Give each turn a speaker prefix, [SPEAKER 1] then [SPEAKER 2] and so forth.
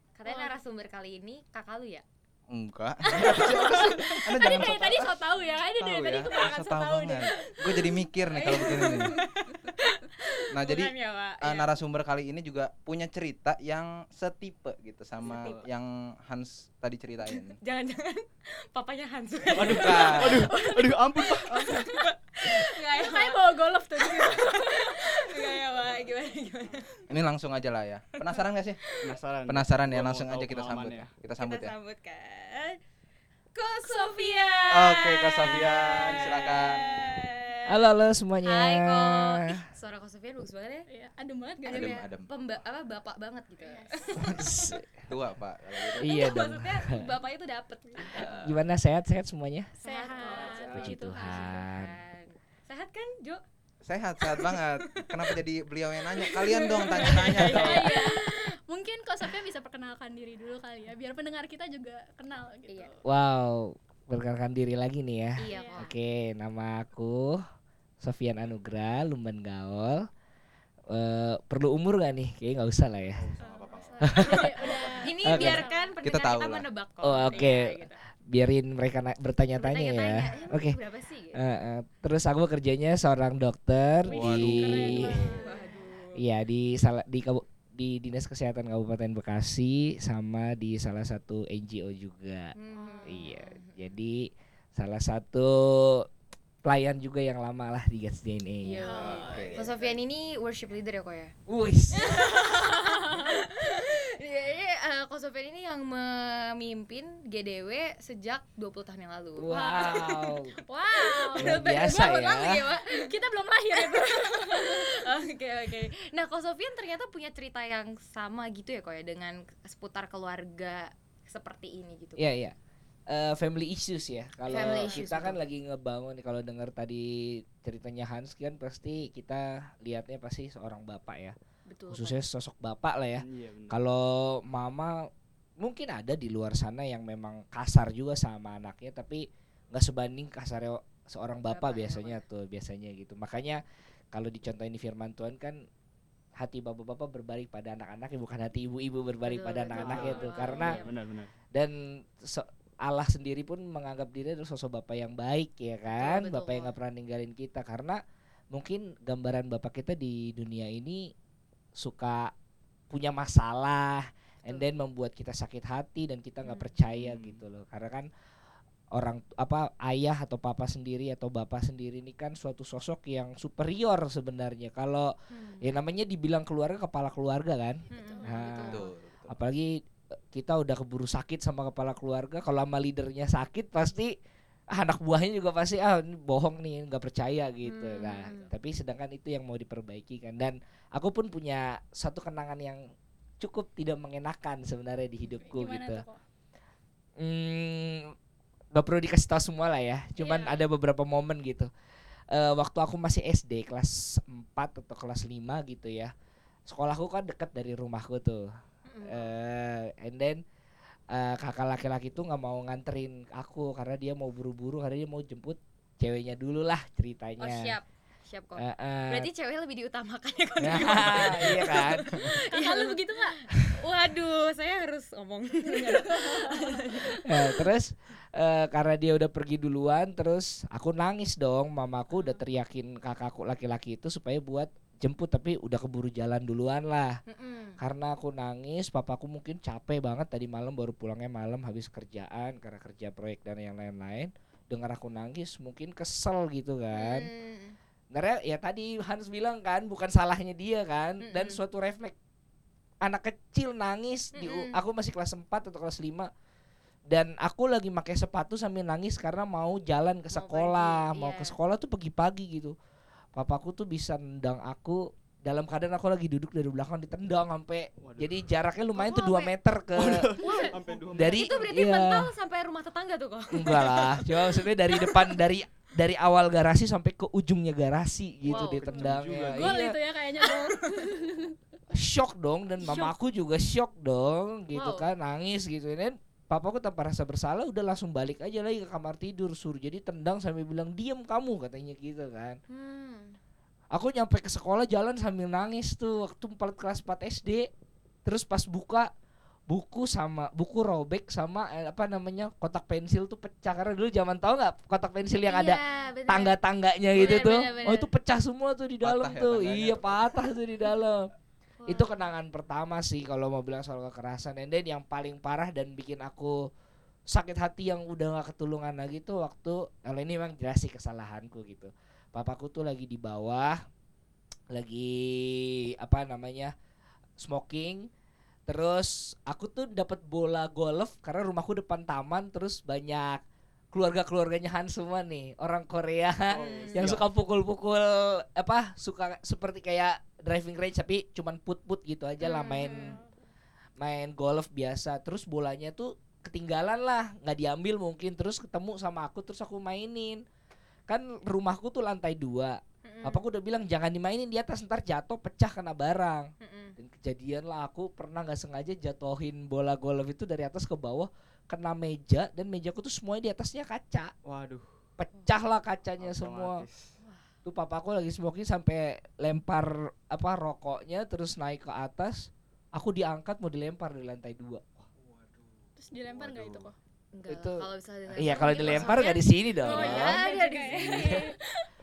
[SPEAKER 1] Katanya
[SPEAKER 2] Oh.
[SPEAKER 1] narasumber kali ini kakak lu ya?
[SPEAKER 3] Enggak. Anda
[SPEAKER 2] Tadi
[SPEAKER 3] sok
[SPEAKER 2] tadi so tau ya Kan dari
[SPEAKER 3] tahu
[SPEAKER 2] tadi
[SPEAKER 3] ya.
[SPEAKER 2] kebanyakan so tau deh
[SPEAKER 3] banget. Gue jadi mikir nih kalau begini nih. Nah, jadi
[SPEAKER 1] ya, Pak?
[SPEAKER 3] eh,
[SPEAKER 1] Iya.
[SPEAKER 3] narasumber kali ini juga punya cerita yang setipe gitu sama
[SPEAKER 1] Setipe.
[SPEAKER 3] yang Hans tadi ceritain.
[SPEAKER 1] Jangan-jangan papanya Hansu.
[SPEAKER 4] aduh
[SPEAKER 3] Bukan.
[SPEAKER 4] aduh aduh ampun pak
[SPEAKER 1] Enggak ya, Pak.
[SPEAKER 2] bawa golf tuh.
[SPEAKER 1] Enggak ya, Pak. Gimana gimana?
[SPEAKER 3] Ini langsung aja lah ya. Penasaran gak sih?
[SPEAKER 4] penasaran
[SPEAKER 3] Penasaran ya, langsung aja kita sambut.
[SPEAKER 4] pengalamannya.
[SPEAKER 3] Kita sambut
[SPEAKER 1] Kita
[SPEAKER 3] ya.
[SPEAKER 1] sambut kan. Ko Sofia.
[SPEAKER 3] Oke, Ko Sofian, silakan.
[SPEAKER 5] Halo halo semuanya.
[SPEAKER 1] Hai Ko. Ih, suara Ko Sofia bagus banget ya.
[SPEAKER 2] Iya, adem banget gak
[SPEAKER 1] Adem,
[SPEAKER 3] Adem,
[SPEAKER 1] ya.
[SPEAKER 3] adem.
[SPEAKER 1] Pemba apa bapak banget gitu.
[SPEAKER 3] Tua, Pak. kalau gitu.
[SPEAKER 5] iya dong.
[SPEAKER 1] Maksudnya bapaknya tuh dapet.
[SPEAKER 5] Gimana sehat sehat semuanya?
[SPEAKER 1] Sehat. kok.
[SPEAKER 5] Puji
[SPEAKER 1] Puji
[SPEAKER 5] Tuhan.
[SPEAKER 1] Sehat kan, Jo?
[SPEAKER 3] Sehat, sehat banget. Kenapa jadi beliau yang nanya? Kalian dong tanya-tanya dong.
[SPEAKER 2] Iya. Mungkin Kak Sofia bisa perkenalkan diri dulu kali ya Biar pendengar kita juga kenal gitu
[SPEAKER 1] Iya.
[SPEAKER 5] Wow, perkenalkan diri lagi nih ya.
[SPEAKER 1] Iya kok.
[SPEAKER 5] Oke, nama aku Sofian Anugrah, Lumban Gaul. Eh, perlu umur gak nih? Kayaknya nggak usah lah ya.
[SPEAKER 2] Udah- udah-
[SPEAKER 1] Ini
[SPEAKER 5] Oke.
[SPEAKER 1] biarkan
[SPEAKER 3] Kita tahu
[SPEAKER 1] kita
[SPEAKER 3] lah.
[SPEAKER 1] menebak kok.
[SPEAKER 5] Oh, oke.
[SPEAKER 1] Iya, gitu.
[SPEAKER 5] biarin mereka na- bertanya-tanya ya. Oke.
[SPEAKER 1] berapa sih gitu?
[SPEAKER 5] Eh, eh, terus aku kerjanya seorang dokter
[SPEAKER 2] Wih,
[SPEAKER 5] di.
[SPEAKER 1] Waduh.
[SPEAKER 5] Iya di salah di kabu- di Dinas Kesehatan Kabupaten Bekasi sama di salah satu NGO juga.
[SPEAKER 1] Hmm.
[SPEAKER 5] Iya, jadi salah satu pelayan juga yang lama lah di Gats DNA.
[SPEAKER 1] Iya.
[SPEAKER 5] Oke.
[SPEAKER 1] Ko Sofian ini worship leader ya kok ya?
[SPEAKER 5] Wis.
[SPEAKER 1] Iya, iya, eh, Ko Sofian ini yang memimpin GDW sejak 20 tahun yang lalu.
[SPEAKER 5] Wow.
[SPEAKER 2] wow
[SPEAKER 5] Luar
[SPEAKER 1] Udah
[SPEAKER 5] biasa ya.
[SPEAKER 1] Pak.
[SPEAKER 2] kita belum lahir ya bro
[SPEAKER 1] Oke oke. Nah, Ko Sofian ternyata punya cerita yang sama gitu ya kok ya dengan seputar keluarga seperti ini gitu.
[SPEAKER 5] Iya iya. Eh, family issues ya. Kalau kita kan
[SPEAKER 1] betul.
[SPEAKER 5] lagi ngebangun kalau dengar tadi ceritanya Hans kan pasti kita lihatnya pasti seorang bapak ya.
[SPEAKER 1] Betul.
[SPEAKER 5] Khususnya sosok bapak lah ya.
[SPEAKER 4] Iya.
[SPEAKER 5] Kalau mama mungkin ada di luar sana yang memang kasar juga sama anaknya tapi nggak sebanding kasarnya seorang bapak
[SPEAKER 1] Bapaknya,
[SPEAKER 5] biasanya tuh biasanya gitu. Makanya kalau dicontohin di firman Tuhan kan hati bapak-bapak berbalik pada anak-anaknya bukan hati ibu-ibu berbalik
[SPEAKER 1] Betul,
[SPEAKER 5] pada anak-anaknya tuh
[SPEAKER 1] Ah,
[SPEAKER 5] karena
[SPEAKER 1] iya.
[SPEAKER 4] benar benar.
[SPEAKER 5] dan so- Allah sendiri pun menganggap diri adalah sosok bapak yang baik ya kan
[SPEAKER 1] betul,
[SPEAKER 5] bapak yang nggak pernah ninggalin kita karena mungkin gambaran bapak kita di dunia ini suka punya masalah and then membuat kita sakit hati dan kita nggak
[SPEAKER 1] Hmm.
[SPEAKER 5] percaya
[SPEAKER 4] Hmm.
[SPEAKER 5] gitu loh karena kan orang apa ayah atau papa sendiri atau bapak sendiri ini kan suatu sosok yang superior sebenarnya kalau
[SPEAKER 1] Hmm.
[SPEAKER 5] ya namanya dibilang keluarga kepala keluarga kan
[SPEAKER 1] Hmm,
[SPEAKER 5] Nah,
[SPEAKER 1] betul.
[SPEAKER 5] apalagi eh, kita udah keburu sakit sama kepala keluarga kalau sama leadernya sakit pasti ah, anak buahnya juga pasti ah ini bohong nih nggak percaya gitu.
[SPEAKER 1] Hmm.
[SPEAKER 5] nah tapi sedangkan itu yang mau diperbaiki kan. Dan aku pun punya satu kenangan yang cukup tidak mengenakan sebenarnya di hidupku
[SPEAKER 2] gimana
[SPEAKER 5] gitu.
[SPEAKER 2] tuh kok?
[SPEAKER 5] Hmm, gak perlu dikasih tahu semua lah ya cuman
[SPEAKER 2] Iya.
[SPEAKER 5] ada beberapa momen gitu. Eh, waktu aku masih SD kelas 4 atau kelas 5 gitu ya sekolahku kan dekat dari rumahku tuh Eh and then eh, kakak laki-laki tuh nggak mau nganterin aku karena dia mau buru-buru karena dia mau jemput ceweknya dulu lah ceritanya.
[SPEAKER 1] Oh, siap. Siap kok.
[SPEAKER 5] Eh, eh.
[SPEAKER 1] Berarti cewek lebih diutamakan ya kok.
[SPEAKER 5] Nah, iya kan.
[SPEAKER 2] kakak lu begitu nggak
[SPEAKER 1] Waduh, saya harus ngomong.
[SPEAKER 5] Eh, terus eh, karena dia udah pergi duluan, terus aku nangis dong. Mamaku udah teriakin kakakku laki-laki itu supaya buat jemput tapi udah keburu jalan duluan lah.
[SPEAKER 1] Mm-mm.
[SPEAKER 5] Karena aku nangis, papaku mungkin capek banget tadi malam baru pulangnya malam habis kerjaan karena kerja proyek dan yang lain-lain. Dengar aku nangis mungkin kesel gitu kan. Karena ya tadi Hans bilang kan bukan salahnya dia kan dan
[SPEAKER 1] Mm-mm.
[SPEAKER 5] suatu refleks anak kecil nangis di
[SPEAKER 1] Mm-mm.
[SPEAKER 5] aku masih kelas 4 atau kelas 5 dan aku lagi pakai sepatu sambil nangis karena mau jalan ke
[SPEAKER 1] Mau
[SPEAKER 5] sekolah,
[SPEAKER 1] pergi,
[SPEAKER 5] mau
[SPEAKER 1] iya.
[SPEAKER 5] ke sekolah tuh pagi-pagi gitu. Papaku tuh bisa nendang aku dalam keadaan aku lagi duduk dari belakang ditendang sampai
[SPEAKER 4] Waduh.
[SPEAKER 5] jadi jaraknya lumayan
[SPEAKER 1] Oh,
[SPEAKER 5] tuh 2
[SPEAKER 1] sampai-
[SPEAKER 5] meter ke
[SPEAKER 4] Sampai dua
[SPEAKER 5] dari
[SPEAKER 1] Itu berarti
[SPEAKER 5] iya.
[SPEAKER 1] mental sampai rumah tetangga tuh kok.
[SPEAKER 5] Enggak lah, cuma maksudnya dari depan dari dari awal garasi sampai ke ujungnya garasi gitu
[SPEAKER 1] Wow,
[SPEAKER 5] ditendangnya.
[SPEAKER 4] juga.
[SPEAKER 2] gol
[SPEAKER 5] Iya,
[SPEAKER 2] itu ya kayaknya gol
[SPEAKER 5] shock dong dan
[SPEAKER 1] Shock.
[SPEAKER 5] mamaku juga shock dong gitu
[SPEAKER 1] Wow.
[SPEAKER 5] kan nangis gitu dan papaku tanpa rasa bersalah udah langsung balik aja lagi ke kamar tidur suruh jadi tendang sambil bilang diem kamu katanya gitu kan
[SPEAKER 1] Hmm.
[SPEAKER 5] aku nyampe ke sekolah jalan sambil nangis tuh waktu 4 kelas 4 SD terus pas buka buku sama buku robek sama eh, apa namanya kotak pensil tuh pecah karena dulu zaman tahu nggak kotak pensil yang ada
[SPEAKER 1] Iya, bener.
[SPEAKER 5] tangga-tangganya gitu
[SPEAKER 1] Bener,
[SPEAKER 5] tuh
[SPEAKER 1] bener, bener.
[SPEAKER 5] oh itu pecah semua tuh di dalam
[SPEAKER 3] Patah ya
[SPEAKER 5] tuh
[SPEAKER 3] tangganya.
[SPEAKER 5] iya patah tuh di dalam Itu kenangan pertama sih kalau mau bilang soal kekerasan. And then yang paling parah dan bikin aku sakit hati yang udah gak ketulungan lagi tuh waktu kalau ini memang jelas sih kesalahanku gitu. Papaku tuh lagi di bawah lagi apa namanya smoking. Terus aku tuh dapat bola golf karena rumahku depan taman terus banyak keluarga-keluarganya Han semua nih orang Korea
[SPEAKER 4] Oh,
[SPEAKER 5] yang
[SPEAKER 4] siap.
[SPEAKER 5] suka pukul-pukul apa suka seperti kayak driving range tapi cuman put-put gitu aja lah
[SPEAKER 1] Hmm.
[SPEAKER 5] main main golf biasa terus bolanya tuh ketinggalan lah nggak diambil mungkin terus ketemu sama aku terus aku mainin kan rumahku tuh lantai dua. Papaku udah bilang jangan dimainin di atas ntar jatuh pecah kena barang
[SPEAKER 1] Mm-mm.
[SPEAKER 5] dan kejadian lah aku pernah nggak sengaja jatuhin bola golf itu dari atas ke bawah kena meja dan mejaku tuh semuanya di atasnya kaca
[SPEAKER 4] Waduh.
[SPEAKER 5] pecah lah kacanya semua
[SPEAKER 4] otomatis.
[SPEAKER 5] tuh papaku lagi smoking sampai lempar apa rokoknya terus naik ke atas aku diangkat mau dilempar dari lantai dua
[SPEAKER 2] terus dilempar nggak itu kok
[SPEAKER 1] Enggak
[SPEAKER 5] Itu-
[SPEAKER 1] kalau misalnya
[SPEAKER 5] Iya kalau dilempar nggak di sini dong.
[SPEAKER 1] Oh iya, ada di
[SPEAKER 2] ya.
[SPEAKER 1] sini.